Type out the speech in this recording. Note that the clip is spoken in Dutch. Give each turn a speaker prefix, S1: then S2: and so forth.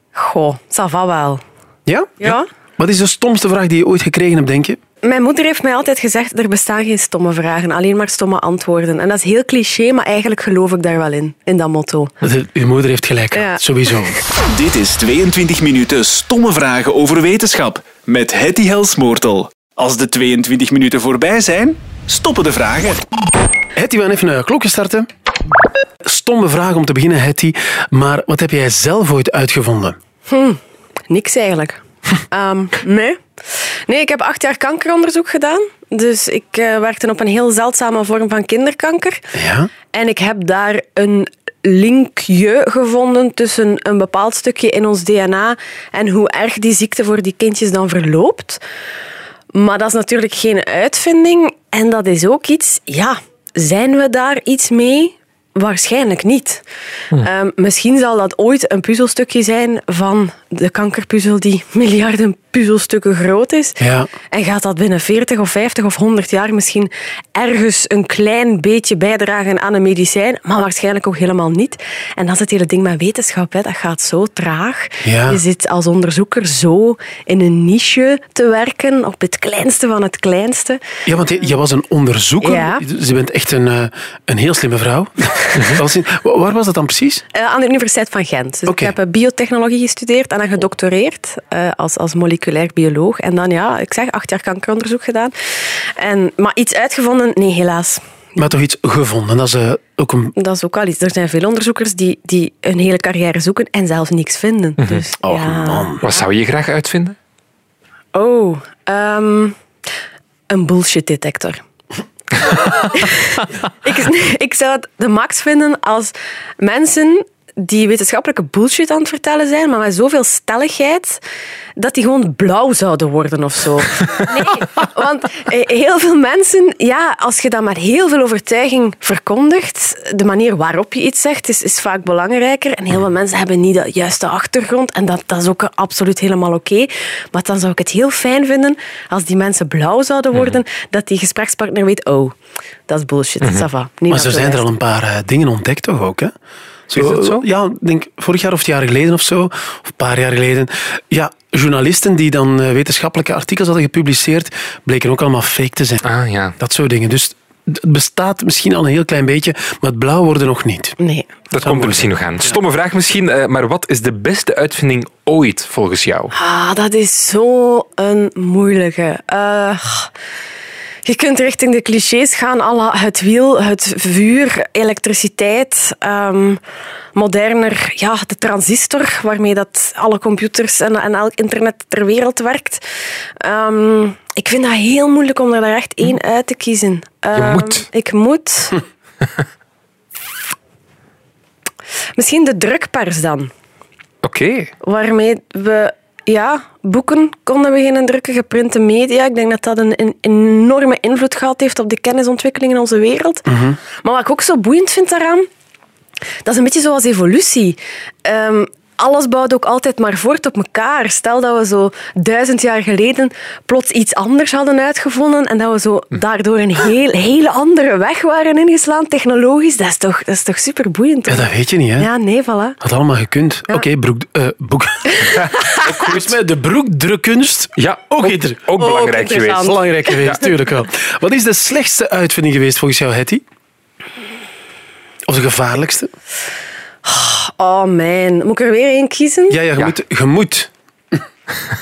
S1: Goh, ça va wel.
S2: Ja?
S1: Ja?
S2: Wat is de stomste vraag die je ooit gekregen hebt, denk je?
S1: Mijn moeder heeft mij altijd gezegd, er bestaan geen stomme vragen, alleen maar stomme antwoorden. En dat is heel cliché, maar eigenlijk geloof ik daar wel in, in dat motto.
S2: De- Uw moeder heeft gelijk,
S1: Ja.
S2: sowieso.
S3: Dit is 22 minuten stomme vragen over wetenschap met Hetty Helsmoortel. Als de 22 minuten voorbij zijn, stoppen de vragen.
S2: Hetty, we gaan even een klokje starten. Stomme vraag om te beginnen, Hetty. Maar wat heb jij zelf ooit uitgevonden?
S1: Niks eigenlijk. Ehm, nee. Nee, ik heb acht jaar kankeronderzoek gedaan. Dus ik eh, werkte op een heel zeldzame vorm van kinderkanker.
S2: Ja?
S1: En ik heb daar een linkje gevonden tussen een bepaald stukje in ons DNA en hoe erg die ziekte voor die kindjes dan verloopt. Maar dat is natuurlijk geen uitvinding. En dat is ook iets, ja, zijn we daar iets mee? Waarschijnlijk niet. Ehm, misschien zal dat ooit een puzzelstukje zijn van de kankerpuzzel die miljarden puzzelstukken groot is.
S2: Ja.
S1: En gaat dat binnen 40 of 50 of 100 jaar misschien ergens een klein beetje bijdragen aan een medicijn, maar waarschijnlijk ook helemaal niet. En dat is het hele ding met wetenschap. Hè. Dat gaat zo traag.
S2: Ja.
S1: Je zit als onderzoeker zo in een niche te werken, op het kleinste van het kleinste.
S2: Ja, want je, je was een onderzoeker.
S1: Ja.
S2: Je bent echt een, eh, een heel slimme vrouw. In- Wa- Waar was dat dan precies?
S1: Eh, aan de Universiteit van Gent. Dus. Ik heb eh, biotechnologie gestudeerd en dan gedoctoreerd eh, als, als moleculair bioloog. En dan, ja, ik zeg, acht jaar kankeronderzoek gedaan. En, maar iets uitgevonden? Nee, helaas.
S2: Maar toch iets gevonden. Dat is ook een...
S1: Dat is ook wel iets. Er zijn veel onderzoekers die, die een hele carrière zoeken en zelfs niks vinden. Dus,
S2: Oh,
S1: ja.
S2: man.
S4: Wat zou je graag uitvinden?
S1: Oh, ehm, een bullshit detector. ik, ik zou het de max vinden als mensen die wetenschappelijke bullshit aan het vertellen zijn, maar met zoveel stelligheid, dat die gewoon blauw zouden worden of zo. Nee, want eh, heel veel mensen, ja, als je dat met heel veel overtuiging verkondigt, de manier waarop je iets zegt, is, is vaak belangrijker. En heel veel mensen hebben niet de juiste achtergrond en dat, dat is ook absoluut helemaal oké. Maar dan zou ik het heel fijn vinden als die mensen blauw zouden worden, dat die gesprekspartner weet, oh, dat is bullshit, ça va. Niet
S2: Maar zo zijn er al een paar eh, dingen ontdekt toch ook, hè?
S4: Is dat zo?
S2: Ja, ik denk vorig jaar of het jaar geleden of zo, of een paar jaar geleden. Ja, journalisten die dan eh, wetenschappelijke artikels hadden gepubliceerd, bleken ook allemaal fake te zijn.
S4: Ah ja,
S2: Dat soort dingen. Dus het bestaat misschien al een heel klein beetje, maar het blauw worden nog niet.
S1: Nee.
S4: dat komt er misschien nog aan. Stomme vraag misschien, eh, maar wat is de beste uitvinding ooit volgens jou?
S1: Ah, dat is zo een moeilijke. Eh, je kunt richting de clichés gaan, à het wiel, het vuur, elektriciteit, ehm, moderner, ja, de transistor, waarmee dat alle computers en, en elk internet ter wereld werkt. Ehm, ik vind dat heel moeilijk om er daar echt één uit te kiezen. Ehm,
S4: moet.
S1: Ik moet. Misschien de drukpers dan
S4: Oké.
S1: waarmee we ja, boeken konden beginnen drukken, geprinte media. Ik denk dat dat een, een enorme invloed gehad heeft op de kennisontwikkeling in onze wereld. Maar wat ik ook zo boeiend vind daaraan, dat is een beetje zoals evolutie. Ehm, alles bouwt ook altijd maar voort op elkaar. Stel dat we zo duizend jaar geleden plots iets anders hadden uitgevonden en dat we zo daardoor een heel, hele andere weg waren ingeslaan, technologisch. Dat is toch, dat is toch super boeiend?
S2: Ja, dat weet je niet, hè?
S1: Ja, nee, voilà.
S2: Had allemaal gekund. Oké, broek... eh boek. ook volgens mij de broekdrukkunst.
S4: Ja,
S2: Ook
S4: ook, ook belangrijk geweest.
S2: Belangrijk geweest, tuurlijk wel. Wat is de slechtste uitvinding geweest volgens jou, Hetty? Of de gevaarlijkste?
S1: Oh man, moet ik er weer één kiezen?
S2: Ja, ja, je,
S4: Ja.
S2: Moet, je moet.